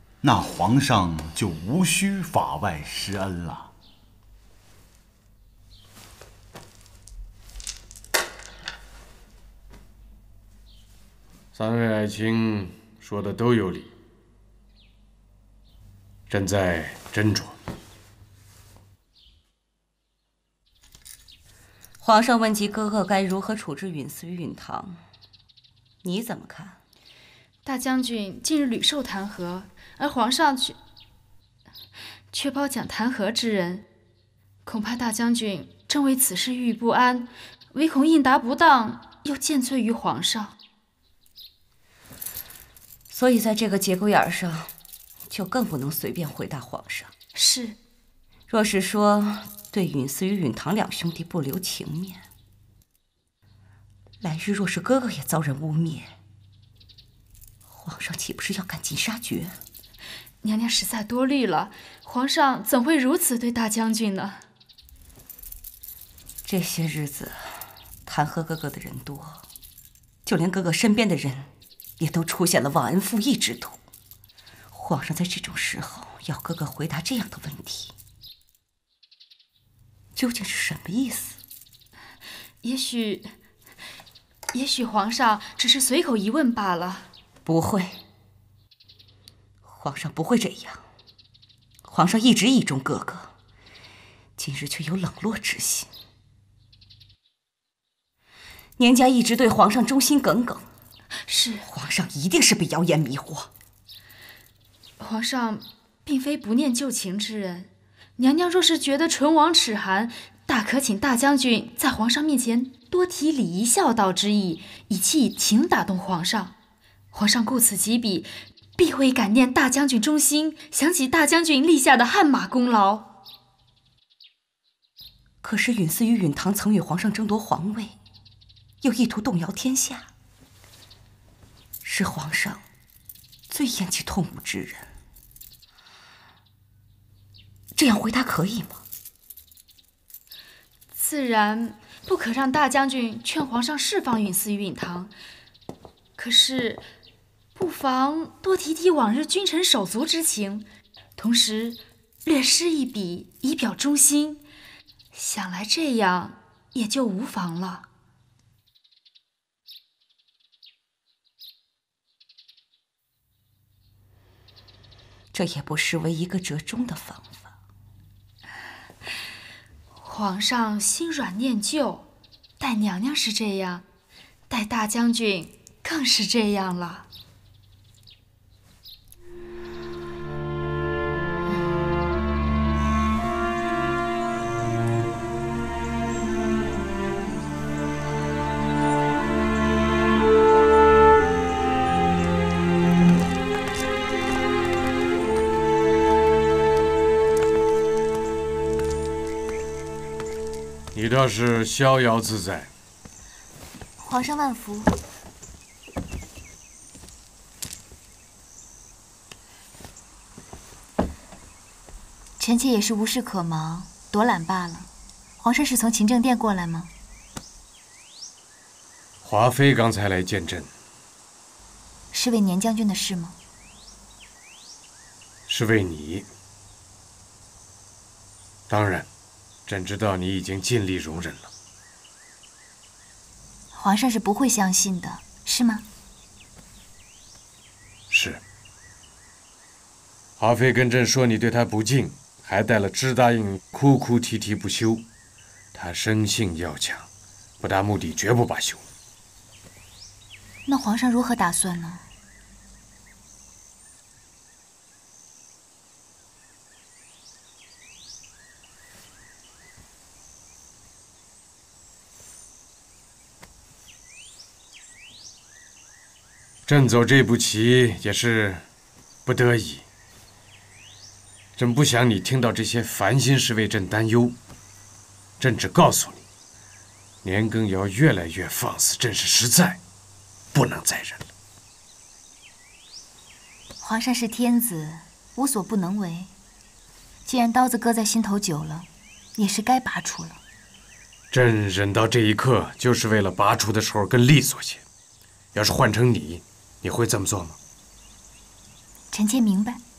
那皇上就无需法外施恩了。三位爱卿说的都有理，朕在斟酌。皇上问及哥哥该如何处置允嗣与允堂，你怎么看？大将军近日屡受弹劾，而皇上却却褒奖弹劾之人，恐怕大将军正为此事郁郁不安，唯恐应答不当，又见罪于皇上。所以，在这个节骨眼上，就更不能随便回答皇上。是，若是说对允嗣与允堂两兄弟不留情面，来日若是哥哥也遭人污蔑，皇上岂不是要赶尽杀绝？娘娘实在多虑了，皇上怎会如此对大将军呢？这些日子，弹劾哥哥的人多，就连哥哥身边的人。也都出现了忘恩负义之徒。皇上在这种时候要哥哥回答这样的问题，究竟是什么意思？也许，也许皇上只是随口一问罢了。不会，皇上不会这样。皇上一直倚重哥哥，今日却有冷落之心。年家一直对皇上忠心耿耿。是皇上一定是被谣言迷惑。皇上并非不念旧情之人，娘娘若是觉得唇亡齿寒，大可请大将军在皇上面前多提礼仪孝道之意，以期情打动皇上。皇上顾此及彼，必会感念大将军忠心，想起大将军立下的汗马功劳。可是允嗣与允堂曾与皇上争夺皇位，又意图动摇天下。是皇上最厌弃痛武之人，这样回答可以吗？自然不可让大将军劝皇上释放允嗣与允堂，可是不妨多提提往日君臣手足之情，同时略施一笔以表忠心，想来这样也就无妨了。这也不失为一个折中的方法。皇上心软念旧，待娘娘是这样，待大将军更是这样了。倒是逍遥自在。皇上万福。臣妾也是无事可忙，躲懒罢了。皇上是从勤政殿过来吗？华妃刚才来见朕，是为年将军的事吗？是为你。当然，朕知道你已经尽力容忍了。皇上是不会相信的，是吗？是。华妃跟朕说你对她不敬，还带了知答应，哭哭啼啼不休。她生性要强，不达目的绝不罢休。那皇上如何打算呢？朕走这步棋也是不得已。朕不想你听到这些烦心事为朕担忧。朕只告诉你，年羹尧越来越放肆，朕是实在。不能再忍了。皇上是天子，无所不能为。既然刀子搁在心头久了，也是该拔出了。朕忍到这一刻，就是为了拔出的时候更利索些。要是换成你，你会这么做吗？臣妾明白。